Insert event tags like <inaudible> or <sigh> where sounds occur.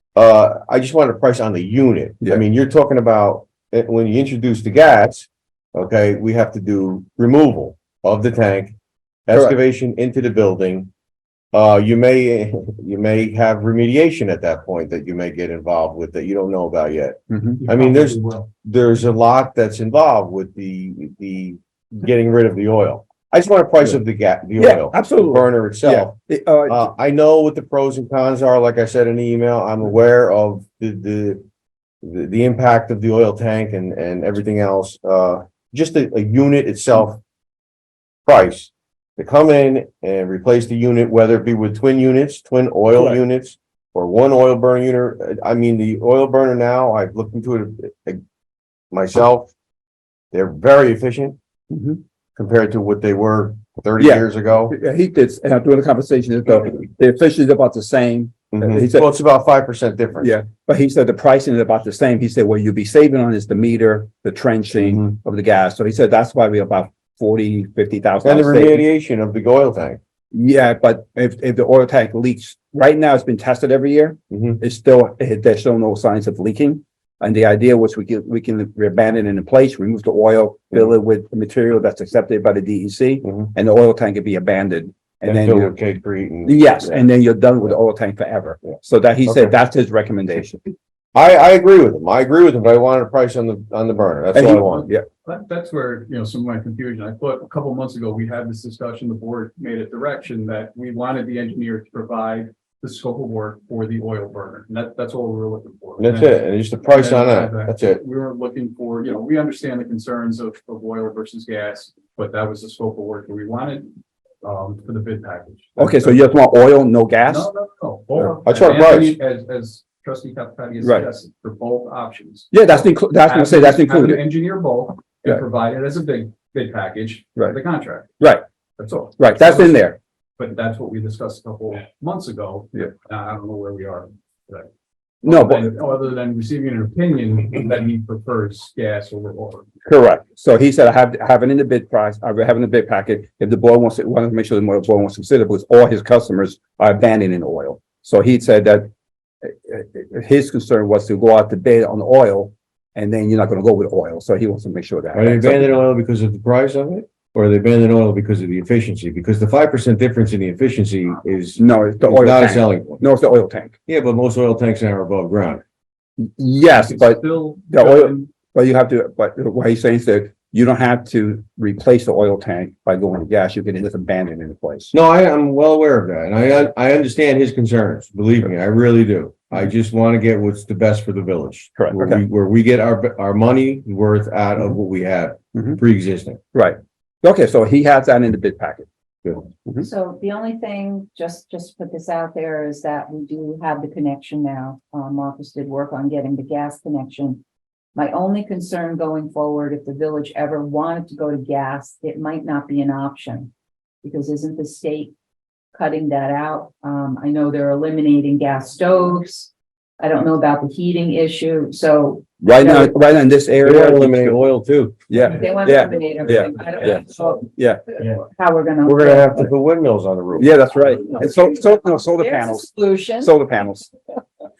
Uh, I just wanted a price on the unit. Yeah. I mean, you're talking about, eh, when you introduce the gas, okay, we have to do removal of the tank, Correct. excavation into the building. Uh, you may, <laughs> you may have remediation at that point that you may get involved with that you don't know about yet. Mhm. I mean, there's- there's a lot that's involved with the, the getting rid of the oil. I just want to price up the ga, the Yeah, oil, the absolutely. burner itself. The, Uh, Uh, I know what the pros and cons are, like I said in the email, I'm aware of the, the, the, the impact of the oil tank and, and everything else, uh, just the, a unit itself price. To come in and replace the unit, whether it be with twin units, twin oil Correct. units, or one oil burner unit, uh, I mean, the oil burner now, I've looked into it uh, myself. They're very efficient mhm. compared to what they were thirty Yeah. years ago. Yeah, he did, uh, during the conversation, the, the official is about the same, Mhm. He said- Well, it's about five percent difference. Yeah. but he said the pricing is about the same. He said, what you'll be saving on is the meter, the trenching Mhm. of the gas. So he said, that's why we're about forty, fifty And thousand. the remediation of the oil tank. Yeah, but if, if the oil tank leaks, right now it's been tested every year. Mhm. It's still, eh, there's still no signs of leaking. And the idea was we can, we can abandon it in place, remove the oil, fill it with material that's accepted by the DEC Mhm. and the oil tank could be abandoned. And then, filled you're- with K-Crete and- yes, and then you're done with the oil tank forever. Yeah. So that he Okay. said, that's his recommendation. I, I agree with him. I agree with him, but I wanted a price on the, on the burner. That's And all I he- want. Yeah, That, that's where, you know, some of my confusion, I thought a couple months ago, we had this discussion, the board made a direction that we wanted the engineer to provide the scope of work for the oil burner, and that, that's all we were looking for. And that's it. And just the price on that. That's it. We were looking for, you know, we understand the concerns of, of oil versus gas, but that was the scope of work that we wanted, um, for the bid package. okay, so you just want oil, no gas? No, no, no. both. That's our As Anthony- As, as trustee Capitani has Right. suggested, for both options. Yeah, that's included, that's what I say, that's Have- have included. an Engineer bulk Yeah. and provide it as a big, big package. for Right. The contract. Right. That's all. Right, that's in there. But that's what we discussed a couple months ago. Yeah. Uh, I don't know where we are. No, but, And Other than receiving an opinion that he prefers gas over oil. correct. So he said, I have, I have it in the bid price, I have it in the bid packet. If the board wants, to wanted to make sure the board wants to consider, because all his customers are abandoning oil. So he said that eh, eh, eh, his concern was to go out to bid on oil, and then you're not gonna go with oil, so he wants to make sure that. Are they abandoning oil because of the price of it? Or are they abandoning oil because of the efficiency? Because the five percent difference in the efficiency is is No, it's the oil not a tank. selling point. No, it's the oil tank. Yeah, but most oil tanks now are above ground. Yes, It's but, Still. the oil- but you have to, but what he's saying is that you don't have to replace the oil tank by going to gas, you can just abandon it in place. No, I am well aware of that. And I, I understand his concerns. Believe me, I really do. I just want to get what's the best for the village. Correct, Where okay. we, where we get our, our money worth out of what we have Mhm. pre-existing. Right. Okay, so he has that in the bid packet. Hmm. Mm-hmm. So the only thing, just, just to put this out there, is that we do have the connection now. Uh, Marcus did work on getting the gas connection. My only concern going forward, if the village ever wanted to go to gas, it might not be an option. Because isn't the state cutting that out? Um, I know they're eliminating gas stoves. I don't know about the heating issue, so Right now, Yeah. right now in this They're area, eliminating oil too. yeah, they want Yeah, to eliminate everything. I yeah, don't know yeah. how we're gonna. We're gonna have to put windmills on the roof. yeah, that's right. And so, so, no, solar There's a panels, Solution. solar panels.